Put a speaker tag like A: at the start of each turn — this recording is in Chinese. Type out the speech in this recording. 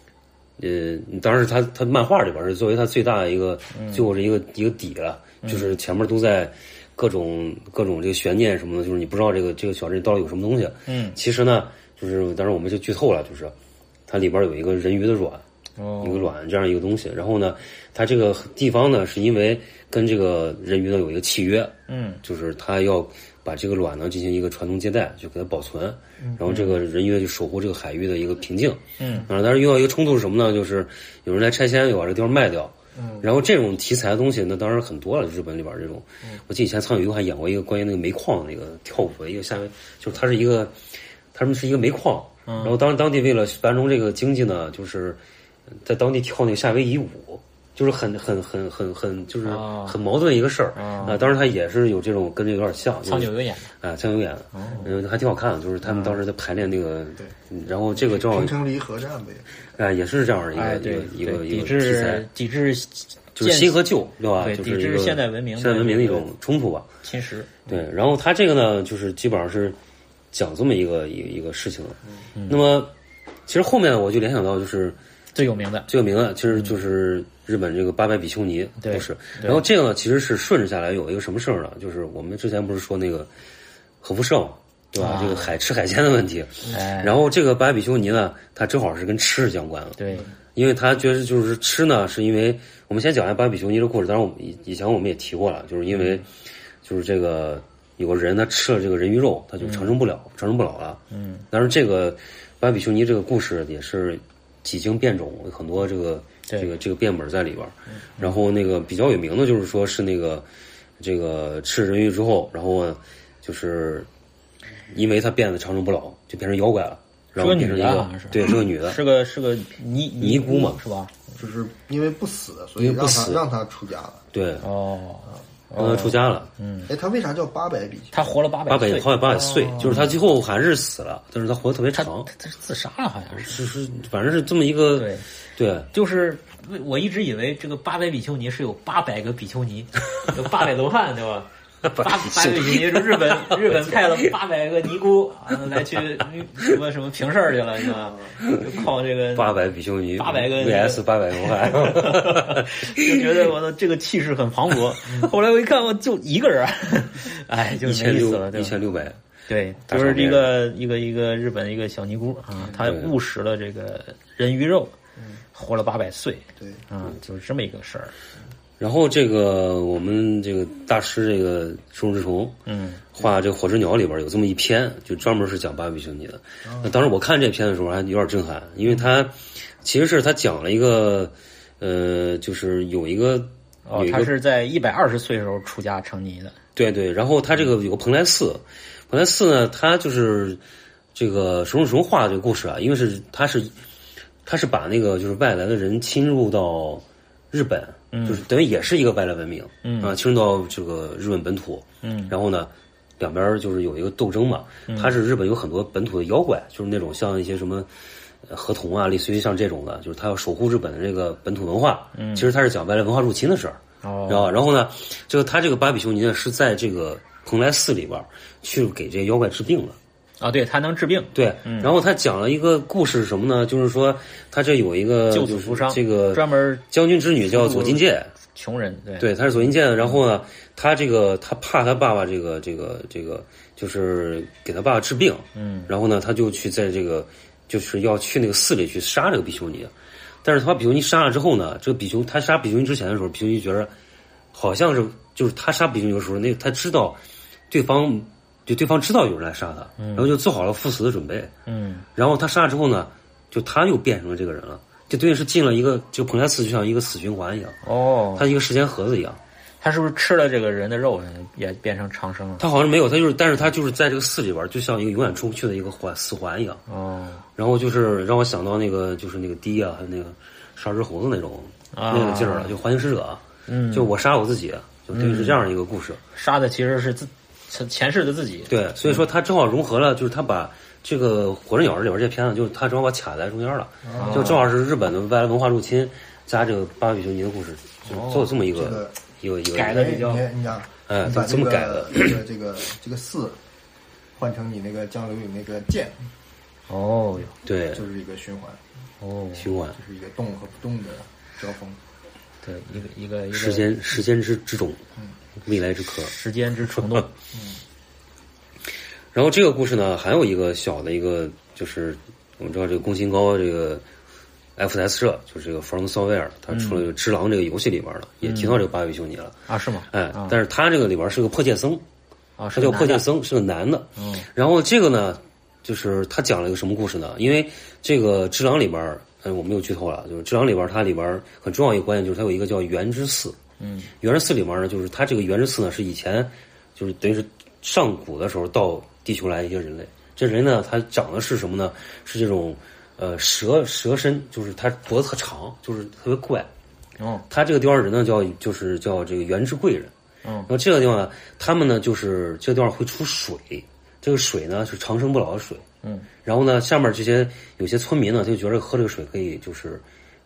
A: 呃，当时他他漫画里边是作为他最大的一个、
B: 嗯
A: 最后是一个一个底了，就是前面都在各种各种这个悬念什么的，就是你不知道这个这个小镇到底有什么东西。
C: 嗯，
A: 其实呢，就是当然我们就剧透了，就是它里边有一个人鱼的卵，有个
C: 哦，
A: 卵这样一个东西。然后呢，它这个地方呢，是因为跟这个人鱼呢有一个契约，
C: 嗯
A: 就是他要把这个卵呢进行一个传宗接代，就给它保存，然后这个人鱼就守护这个海域的一个平静。
C: 嗯，
A: 啊，但是遇到一个冲突是什么呢？就是有人来拆迁，要把这个地方卖掉。嗯，然后这种题材的东西，那当然很多了。日本里边这种，
C: 嗯
A: 我记得以前苍井优还演过一个关于那个煤矿的一个跳舞的一个下面，就是它是一个，他们是一个煤矿，
C: 嗯
A: 然后当当地为了繁荣这个经济呢，就是在当地跳那个夏威夷舞。就是很很很很很，就是
C: 啊
A: 很矛盾的一个事儿
C: 啊
A: 啊！当然，他也是有这种跟这个有点像，就是
C: 苍井哦优演的，
A: 啊，江永演的，嗯，还挺好看的。就是他们当时在排练那个，嗯然后这个正好
B: 平城离合战呗。
A: 啊，也是这样的一个、
C: 哎，
A: 一
C: 对
A: 个，一个
C: 对
A: 一
C: 抵
A: 个题材
C: 制，抵制
A: 就是新和旧，对吧？
C: 对
A: 就
C: 抵
A: 是
C: 制
A: 一个
C: 现代文明的
A: 现代文明的一
C: 这个嗯
A: 种冲突吧。
C: 侵蚀，
A: 对，然后他这个呢，就是基本上是讲这么一个一个一个事情。
C: 嗯
A: 那么，其实后面呢，我就联想到就是
C: 最有名的，
A: 这个名啊字，其实就是日本这个八百比丘尼
C: 嗯对
A: 故事。
C: 对
A: 然后这个呢，其实是顺着下来有一个什么事儿呢？就是我们之前不是说那个核辐射嘛，对吧？
C: 啊
A: 这个海吃海鲜的问题。
C: 哎，
A: 然后这个巴比丘尼呢，它正好是跟吃是相关的，
C: 对，
A: 因为它觉得就是吃呢，是因为
C: 嗯
A: 我们先讲一下巴比丘尼的故事。当然，我们以以前我们也提过了，就是因为就是这个有个人他吃了这个人鱼肉，他就长生不了，长生不老了。嗯，但是这个巴比丘尼这个故事也是几经变种，有很多这个
C: 对嗯
A: 这个这个变本在里边儿。然后那个比较有名的就是说是那个这个吃人鱼之后，然后就是因为他变得长生不老，就变成妖怪了。然后
C: 是个女
A: 变成
C: 的
A: 一个
C: 好像是
A: 对，是个女的，
C: 是个是个尼尼
A: 姑嘛
C: 是吧？
B: 就是因为不死，所以
A: 因为
B: 让
A: 不
B: 他
A: 死
B: 让他出家了。
A: 对，
C: 哦，
A: 让他出家了。
B: 哎，他为啥叫八百比丘？
C: 他活了嗯八百
A: 八百
C: 岁，
A: 好像八百岁，就是他最后还是死了，但是他活得特别
C: 他
A: 长，
C: 他他是自杀了，好像是。
A: 就是反正是这么一个
C: 对，
A: 对
C: 就是我一直以为这个八百比丘尼是有八百个比丘尼，有八百罗汉，对吧？八八百比丘尼是日本日本派了八百个尼姑啊来去什么什么平事儿去了，是吧？就靠这个
A: 八百比丘尼
C: 800个
A: VS 八百罗汉，
C: 就觉得我的这个气势很磅礴。后来我一看，我就一个人儿，哎， 就
A: 一
C: 没
A: 千
C: 意思了，
A: 六
C: 对
A: 一
C: 吧？
A: 千六百，
C: 对，
A: 大
C: 就是
A: 场面嗯
C: 一个一个一个日本一个小尼姑啊，她
A: 对嗯
C: 误食了这个人鱼肉，活了八百岁
B: 对，
C: 啊，就是这么一个事儿。
A: 然后这个我们这个大师这个周志崇，
C: 嗯，
A: 画这个火之鸟里边有这么一篇，就专门是讲巴比丘尼的。
C: 哦
A: 那当时我看这篇的时候还有点震撼，因为他其实是他讲了一个，呃，就是有一个
C: 哦
A: 有，一
C: 她
A: 个
C: 是在一百二十岁时候出家成尼的。
A: 对对，然后他这个有个蓬莱寺，蓬莱寺呢，他就是这个熊志雄画的这个故事啊，因为是他是他是把那个就是外来的人侵入到日本，
C: 嗯
A: 就是等于也是一个外来文明，啊，侵入到这个日本本土，
C: 嗯，
A: 然后呢。两边就是有一个斗争嘛，他是日本有很多本土的妖怪，就是那种像一些什么呃河童啊、类似于像这种的，就是他要守护日本的这个本土文化。嗯，其实他是讲外来文化入侵的事儿。
C: 哦，
A: 然后，然后呢，这个他这个巴比丘尼呢是在这个蓬莱寺里边儿去给这些妖怪治病的。
C: 啊，对，她能治病。
A: 对，然后他讲了一个故事是什么呢？就是说他这有一个
C: 救
A: 就
C: 死
A: 是
C: 扶伤
A: 这个
C: 专门
A: 将军之女叫左金戒，
C: 穷人，对，
A: 对，她是左金戒的。然后呢，他这个他怕他爸爸这个这个这个就是给他爸爸治病，嗯，然后呢，他就去在这个就是要去那个寺里去杀这个比丘尼，但是他把比丘尼杀了之后呢，这个比丘他杀比丘尼之前的时候，比丘尼觉得好像是就是他杀比丘尼的时候，那他知道对方就对方知道有人来杀他，然后就做好了赴死的准备，
C: 嗯，
A: 然后他杀了之后呢，就他又变成了这个人了，就等于是进了一个这个蓬莱寺就像一个死循环一样，
C: 哦，
A: 他一个时间盒子一样。
C: 她是不是吃了这个人的肉也变成长生了？
A: 他好像没有，他就是，但是他就是在这个寺里边儿，就像一个永远出不去的一个环死环一样。
C: 哦，
A: 然后就是让我想到那个，就是那个低啊，还有那个杀只猴子那种、
C: 啊
A: 那个劲儿了，就环形使者，嗯，就我杀我自己，就这个是这样一个故事。
C: 杀的其实是自前前世的自己。
A: 对，所以说他正好融合了，就是他把这个《火人鸟》里边这片子，就是他正好把卡在中间了，
C: 哦
A: 就正好是日本的外来文化入侵加这个巴比丘尼的故事，就做这么一个、
B: 哦
A: 一个一个
C: 改的
B: 哎
C: 比较
B: 你看你看，
A: 哎
B: 你把
A: 这
B: 这
A: 么
B: 个
A: 改的
B: 这个这个这个四换成你那个江流影那个剑，
C: 哦哟，
A: 对
B: 就是一个循环，
C: 哦，
A: 循环
B: 就是一个动和不动的交锋。
C: 对，一个一个一个
A: 时间时间之之种，未来之壳。
C: 时间之 虫洞。
A: 然后这个故事呢，还有一个小的一个，就是我们知道这个宫心高这个 FS 社，就是这个 From Software，它出了这个《只狼》这个游戏里边了，也提到这个巴比丘尼了。
C: 啊，是吗？
A: 哎
C: 啊，
A: 但是他这个里边是个破戒僧，
C: 啊，
A: 他
C: 是
A: 叫
C: 个
A: 破
C: 男
A: 戒
C: 的。
A: 僧，是个男的。
C: 嗯
A: 然后这个呢，就是他讲了一个什么故事呢？因为这个《只狼》里边儿，呃，我没有剧透了，就是《只狼》里边儿它里边儿很重要一个关键就是它有一个叫元之寺。嗯，元之寺里面呢，就是它这个元之寺呢是以前就是等于是上古的时候到地球来一些人类，这人呢他长得是什么呢？是这种呃蛇蛇身，就是他脖子特长，就是特别怪。
C: 哦，
A: 他这个地方人呢叫就是叫这个元之贵人。
C: 嗯
A: 然后这个地方呢，他们呢就是这个地方会出水，这个水呢是长生不老的水。
C: 嗯，
A: 然后呢，下面这些有些村民呢，他就觉得喝这个水可以就是